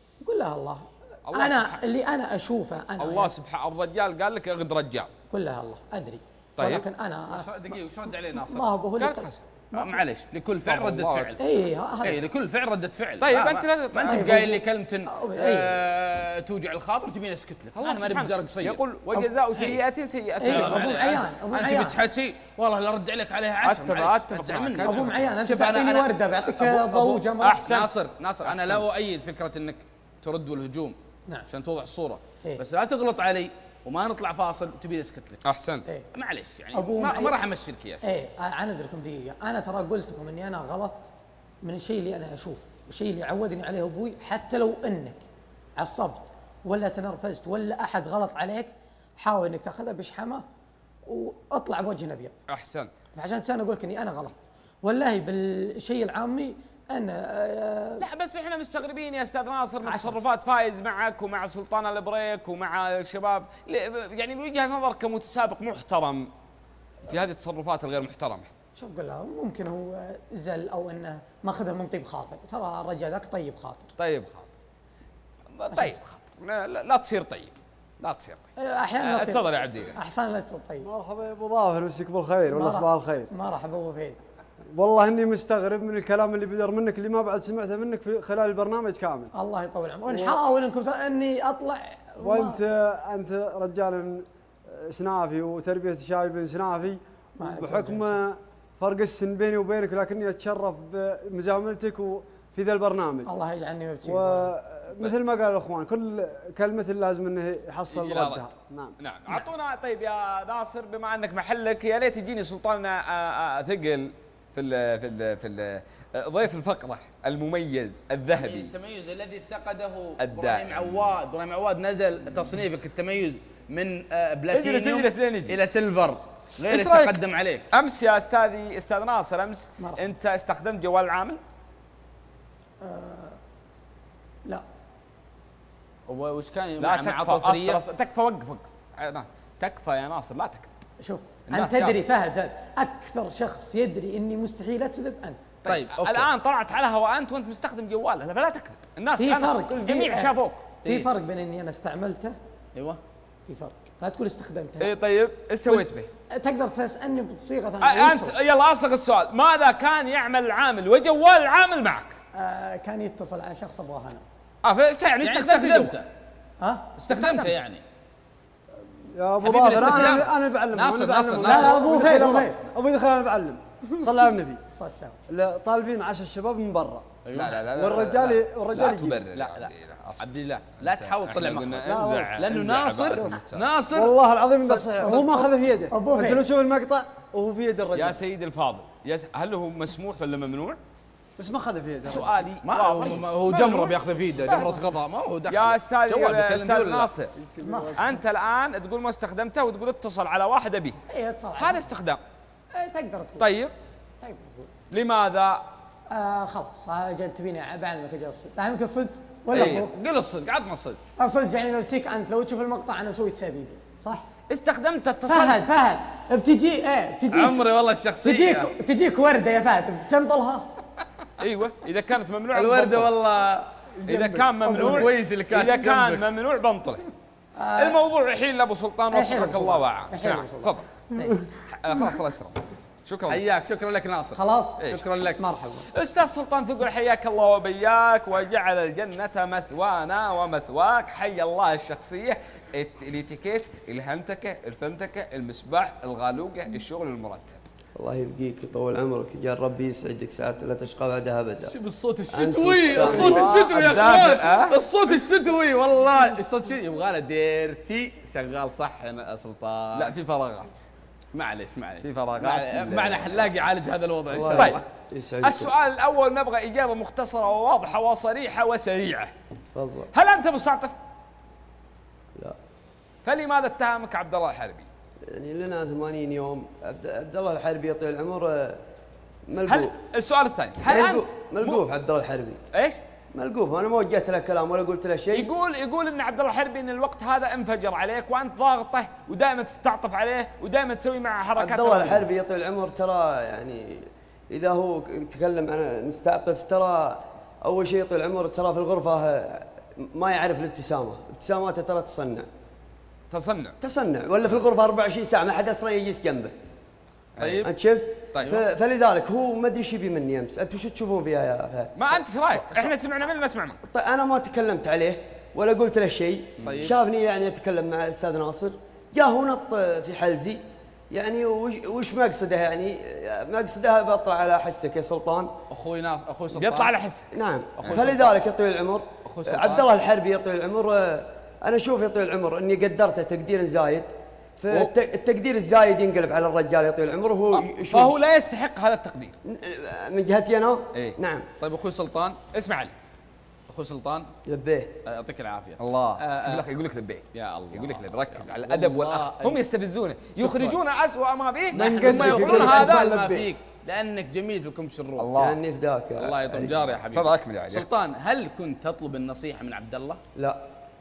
قل لها الله, الله أنا سبحانه. اللي أنا أشوفه أنا الله سبحانه. الرجال قال لك اغد رجال. قل لها الله. أدري. طيب. ولكن أنا دقيقة وش رد عليه ناصر؟ ما هو هو اللي قالت قال- خسر. معلش لكل فعل الله فعل. اي اي لكل فعل. ردة فعل. طيب، أنت لا- ما أنت طيب، قايل لي كلمة آه توجع الخاطر تبيني أسكت لك. أنا ماني بدرج قصير يقول وجزاء سيئة سيئة. إيه، مثلها. أبو معيان، أبو أنت معيان. بتحكي. والله لا رد عليك عليها عشر أتفق- معلش، أتفق أتزعل معك. مني. أبو معيان أنت تعطيني وردة بعطيك ضوء جمرة. أحسن. ناصر ناصر أنا لا أؤيد فكرة إنك ترد والهجوم نعم. عشان توضح الصورة. إيه. بس لا تغلط علي. وما نطلع فاصل وتبي اسكت لك. أحسنت. إيه. معلش يعني أبو ما, ما راح أمشي لك اياه إيه أنا اذكركم دقيقة. أنا ترى قلت لكم إني أنا غلط من الشيء اللي أنا أشوفه. والشيء اللي عودني عليه أبوي حتى لو إنك عصبت ولا تنرفزت ولا أحد غلط عليك حاول إنك تأخذها بشحمة وأطلع بوجه ابيض أحسنت. فعشان كذا أقول لك إني أنا غلط. والله بالشيء العامي أنا آه، لا بس إحنا مستغربين يا أستاذ ناصر من تصرفات فايز معك ومع سلطان البريك ومع الشباب. يعني من وجهة نظر كمتسابق محترم في هذه التصرفات الغير محترمة. شوف له ممكن هو زل أو إنه ماخذها من طيب خاطر. ترى الرجال ذاك طيب خاطر. طيب خاطر. طيب خاطر. لا, لا, تصير طيب. لا تصير طيب. أحيانا لا تصير- تفضل يا عبدي أحسن لا تصير طيب. مرحبا يا أبو ظافر مسك بالخير ولا صباح الخير؟ مرحبا أبو فهد. والله إني مستغرب من الكلام اللي بدر منك اللي ما بعد سمعته منك في خلال البرنامج كامل. الله يطول عمرك. ونحاول إنكم إني أطلع. وأنت أنت رجال سنافي وتربية شايب سنافي. بحكم فرق السن بيني وبينك لكني أتشرف بمزاملتك وفي ذا البرنامج. الله يجعلني مبتسم. ومثل ما قال الأخوان كل كلمة لازم إنه يحصل ردها. رد. نعم. نعم. أعطونا طيب يا ناصر بما إنك محلك يا ريت يجيني سلطاننا آه، ثقل. في ال في ال في ال ضيف الفقرة المميز الذهبي التميز الذي افتقده. إبراهيم عواد إبراهيم عواد نزل تصنيفك التميز من آه، بلاتينيوم اجلس يجي. إلى سيلفر غير إيش رأيك؟ تقدم عليك أمس يا أستاذي أستاذ ناصر أمس مرحبا. أنت استخدمت جوال العامل لا وش كان لا مع, مع تكفى أصبر. تكفى وقف وقف آه، تكفى يا ناصر لا تكذب شوف أنت تدري. فهد أكثر شخص يدري إني مستحيل أكذب أنت. طيب أوكي. الآن طلعت على هواء أنت وأنت مستخدم جواله لا فلا تكذب. الناس في فرق. الجميع في- شافوك. في إيه. فرق بين إني أنا استعملته أيوه. في فرق. لا تقول استخدمته. اي طيب إيش سويت به؟ تقدر تسألني بصيغه ثانية. أنت يلا أصغ السؤال. ماذا كان يعمل العامل وجوال العامل معك؟ آه كان يتصل على شخص أبغاه أنا. آه يعني استخدمت استخدمته. ها؟ استخدمته. يعني. يا أبو ظافر الاستسلام. أنا أنا بعلمهم ناصر، أنا ناصر. لا، أبو أبو خير،. أبو دخيل أنا بعلم صلى على النبي لا، طالبين عشاء الشباب من برا لا لا لا لا والرجال لا, والرجال لا. تبرر لا لا عبد الله لا تحاول تطلع مخرج انزع- لأنه ناصر. ناصر والله العظيم بس هو ما أخذ في يده أنت. لو تشوف المقطع وهو في يد يا الرجال سيدي الفاضل يا. هل هو مسموح ولا ممنوع؟ بس ما اخذ في يده سؤالي ما هو. ما هو جمرة بياخذ في يده جمرة غضاء ما هو دخل. يا أستاذ أستاذ فيه؟ ناصر. أنت الآن تقول ما استخدمته وتقول اتصل على واحد ابيه اي اتصل هذا استخدام. إيه، تقدر تقول. طيب. تقدر تقول. لماذا؟ آه خلاص. جد تبيني بعلمك أجل الصدق تعلمك الصدق ولا إيه، هو؟ قل الصدق عطنا الصدق الصدق يعني لو تجيك أنت لو تشوف المقطع أنا مسوي تسابيدي صح؟ استخدمت اتصلت. فهد فهد. بتجي إيه بتجيك عمري والله الشخصية. تجيك تجيك وردة يا فهد. بتنطلها. أيوه إذا كانت ممنوعه الوردة. والله إذا كان ممنوع كويس اللي كاش إذا كان جنبك. ممنوع بنطله الموضوع يحيل لأبو سلطان وفقك الله. واعى نعم. تفضل. آه، خلاص الله يسلمك. شكرا. حياك شكرا لك ناصر. خلاص. شكرا لك. مرحبا. أستاذ سلطان ثقل حياك الله وبياك وجعل الجنة مثوانا ومثواك. حي الله الشخصية. الت- الإتيكيت الهمتكة الفمتكة المسبح الغالوقة الشغل المرتب. الله يبقيك يطول عمرك يجعل ربي يسعدك ساعات لا تشقى بعدها ابدا. شوف الصوت الشتوي. الصوت الشتوي يا أخوان. أه؟ الصوت الشتوي والله. الصوت الشتوي يبغى له ديرتي شغال صح يا سلطان لا في فراغات. معلش معلش في فراغات. مع- معنا حلاق يعالج هذا الوضع إن شاء الله. طيب. يسعدك. السؤال الأول نبغى إجابة مختصرة وواضحة وصريحة وسريعة. تفضل. هل أنت مستعطف؟ لا. فلماذا اتهمك عبد الله الحربي؟ يعني لنا 80 يوم. عبد, الله الحربي يطول العمر آه، هل ملقوف السؤال الثاني هل ملقوف- ملقوف عبد الله الحربي. إيش؟ ملقوف. أنا ما وجهت له كلام ولا قلت له شيء. يقول يقول إن عبد الله الحربي إن الوقت هذا انفجر عليك وأنت ضاغطه ودائما تستعطف عليه ودائما تسوي معه حركات عبد الله. الحربي يطول العمر ترى يعني إذا هو تكلم عن مستعطف ترى أول شيء يطول العمر ترى في الغرفة آه، ما يعرف الابتسامة. ابتساماته ترى تصنع. تصنع. تصنع. ولا في الغرفة 24 ساعة ما حد أصلا يجلس جنبه. طيب. انت شفت؟ طيب. فلذلك هو ما أدري إيش يبي مني أمس. أنتم شو تشوفون فيها يا فهد؟ ما أنت إيش رايك؟ إحنا سمعنا منه نسمع منه طيب أنا ما تكلمت عليه ولا قلت له شيء. طيب. شافني يعني أتكلم مع الأستاذ ناصر. جاء هو نط في حلزي. يعني وش, وش مقصده يعني؟ مقصده بطلع على حسك يا سلطان. أخوي ناس أخوي سلطان. بيطلع على حس نعم. أخوي فلذلك يطول العمر. أخوي سلطان. عبد الله الحربي يطول العمر. آه، أنا أشوف يطول العمر إني قدرته تقدير زايد فالتقدير الزايد ينقلب على الرجال يطول العمر وهو يشوف فهو لا يستحق هذا التقدير. من جهتي أنا؟ إيه. نعم. طيب أخوي سلطان اسمع لي. أخوي سلطان لبيه. آه، يعطيك العافية. الله. آه، آه. يقول لك لبيه. يا الله يقول لك لبيه. ركز على الأدب والأخ. هم يستفزونه. يخرجون اسوء ما به من ثم يقولون يقول هذا. ما. فيك لأنك جميل فيكم شرور. الله كاني فداك يا الله يطول جاري يا حبيبي. تفضل أكمل يا علي. سلطان هل كنت تطلب النصيحة من عبد الله؟ لا.